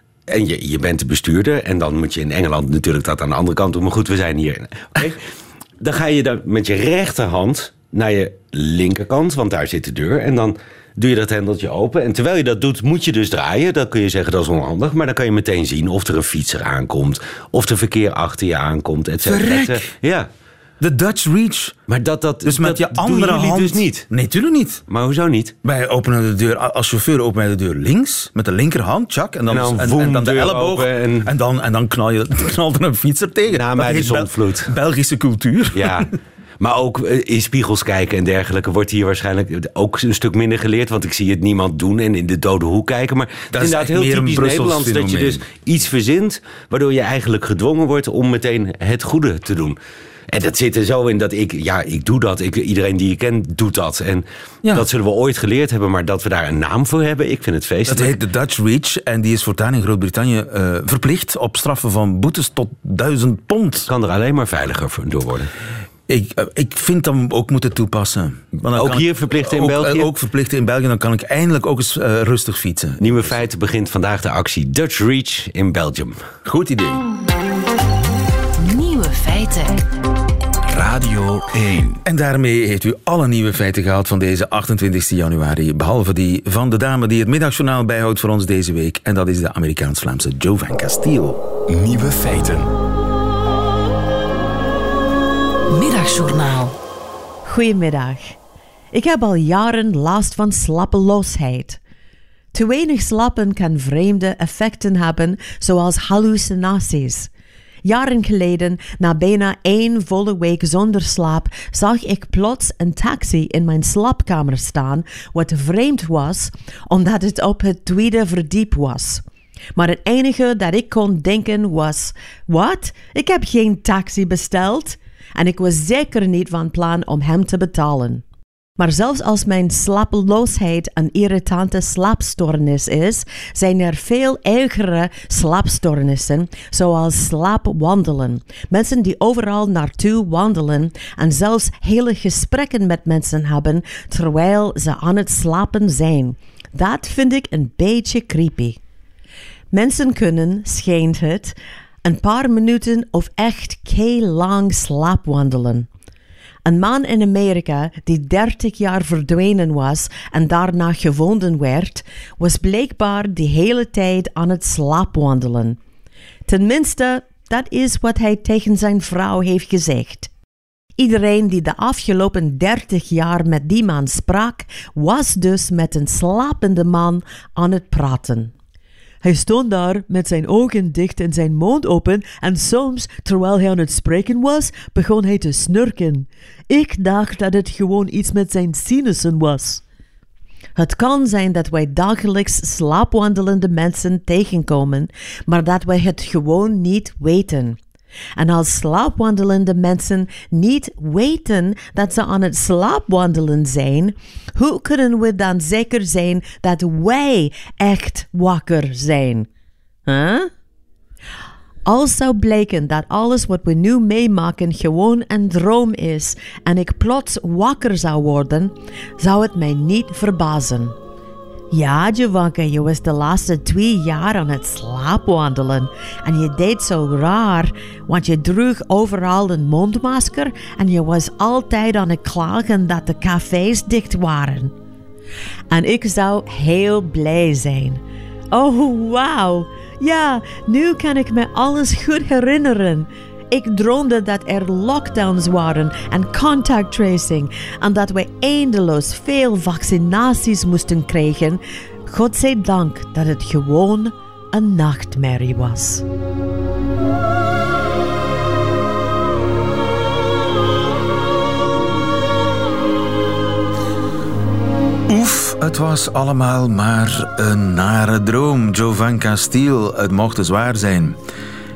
En je, je bent de bestuurder. En dan moet je in Engeland natuurlijk dat aan de andere kant doen. Maar goed, we zijn hier. Dan ga je dan met je rechterhand naar je linkerkant, want daar zit de deur. En dan doe je dat hendeltje open. En terwijl je dat doet, moet je dus draaien. Dan kun je zeggen dat is onhandig. Maar dan kan je meteen zien of er een fietser aankomt. Of er verkeer achter je aankomt, et cetera. Ja. De Dutch Reach. Maar dat, dat, Dus met dat je andere jullie hand... dus niet. Nee, tuurlijk niet. Maar hoezo niet? Wij openen de deur, als chauffeur openen de deur links, met de linkerhand, tjak, en dan, En dan en, dan de elleboog. en- En, dan, en dan knal je, knalt er een fietser tegen. Na mij de Bel-. Belgische cultuur. Ja. Maar ook eh, in spiegels kijken en dergelijke wordt hier waarschijnlijk ook een stuk minder geleerd. Want ik zie het niemand doen en in de dode hoek kijken. Maar Dat is inderdaad heel typisch Nederlands dat je dus iets verzint... waardoor je eigenlijk gedwongen wordt om meteen het goede te doen. En dat zit er zo in dat ik, ja, ik doe dat. Ik, iedereen die je kent doet dat. En Ja. dat zullen we ooit geleerd hebben. Maar dat we daar een naam voor hebben, ik vind het Dat feestelijk. heet de Dutch Reach en die is voortaan in Groot-Brittannië eh, verplicht op straffen van boetes tot 1000 pond. kan er alleen maar veiliger door worden. Ik, eh, ik vind dat we hem ook moeten toepassen. Want Ook hier ik- verplicht in ook, België? eh, Ook verplicht in België, dan kan ik eindelijk ook eens eh, rustig fietsen. Nieuwe feiten begint vandaag de actie Dutch Reach in Belgium. Goed idee. Nieuwe feiten. Radio 1. En daarmee heeft u alle nieuwe feiten gehaald van deze 28 januari. Behalve die van de dame die het middagjournaal bijhoudt voor ons deze week. En dat is de Amerikaans-Vlaamse Jovan Castile. Nieuwe feiten. Middagjournaal. Goedemiddag. Ik heb al jaren last van slappeloosheid. Te weinig slapen kan vreemde effecten hebben, zoals hallucinaties. Jaren geleden, na bijna één volle week zonder slaap, zag ik plots een taxi in mijn slaapkamer staan, wat vreemd was, omdat het op het tweede verdiep was. Maar het enige dat ik kon denken was: wat? Ik heb geen taxi besteld. En ik was zeker niet van plan om hem te betalen. Maar zelfs als mijn slapeloosheid een irritante slaapstoornis is, zijn er veel ergere slaapstoornissen, zoals slaapwandelen. Mensen die overal naartoe wandelen en zelfs hele gesprekken met mensen hebben terwijl ze aan het slapen zijn. Dat vind ik een beetje creepy. Mensen kunnen, schijnt het, een paar minuten of echt lang slaapwandelen. Een man in Amerika die 30 jaar verdwenen was en daarna gevonden werd, was blijkbaar de hele tijd aan het slaapwandelen. Tenminste, dat is wat hij tegen zijn vrouw heeft gezegd. Iedereen die de afgelopen 30 jaar met die man sprak, was dus met een slapende man aan het praten. Hij stond daar met zijn ogen dicht en zijn mond open en soms, terwijl hij aan het spreken was, begon hij te snurken. Ik dacht dat het gewoon iets met zijn sinussen was. Het kan zijn dat wij dagelijks slaapwandelende mensen tegenkomen, maar dat wij het gewoon niet weten. En als slaapwandelende mensen niet weten dat ze aan het slaapwandelen zijn, hoe kunnen we dan zeker zijn dat wij echt wakker zijn? Huh? Als zou blijken dat alles wat we nu meemaken gewoon een droom is en ik plots wakker zou worden, zou het mij niet verbazen. Ja, je was de laatste twee jaar aan het slaapwandelen. En je deed zo raar, want je droeg overal een mondmasker en je was altijd aan het klagen dat de cafés dicht waren. En ik zou heel blij zijn. Oh, wauw. Ja, nu kan ik me alles goed herinneren. Ik droomde dat er lockdowns waren en contact tracing en dat we eindeloos veel vaccinaties moesten krijgen. God zij dank dat het gewoon een nachtmerrie was. Oef, het was allemaal maar een nare droom. Jovanka Steele, het mocht dus waar zijn.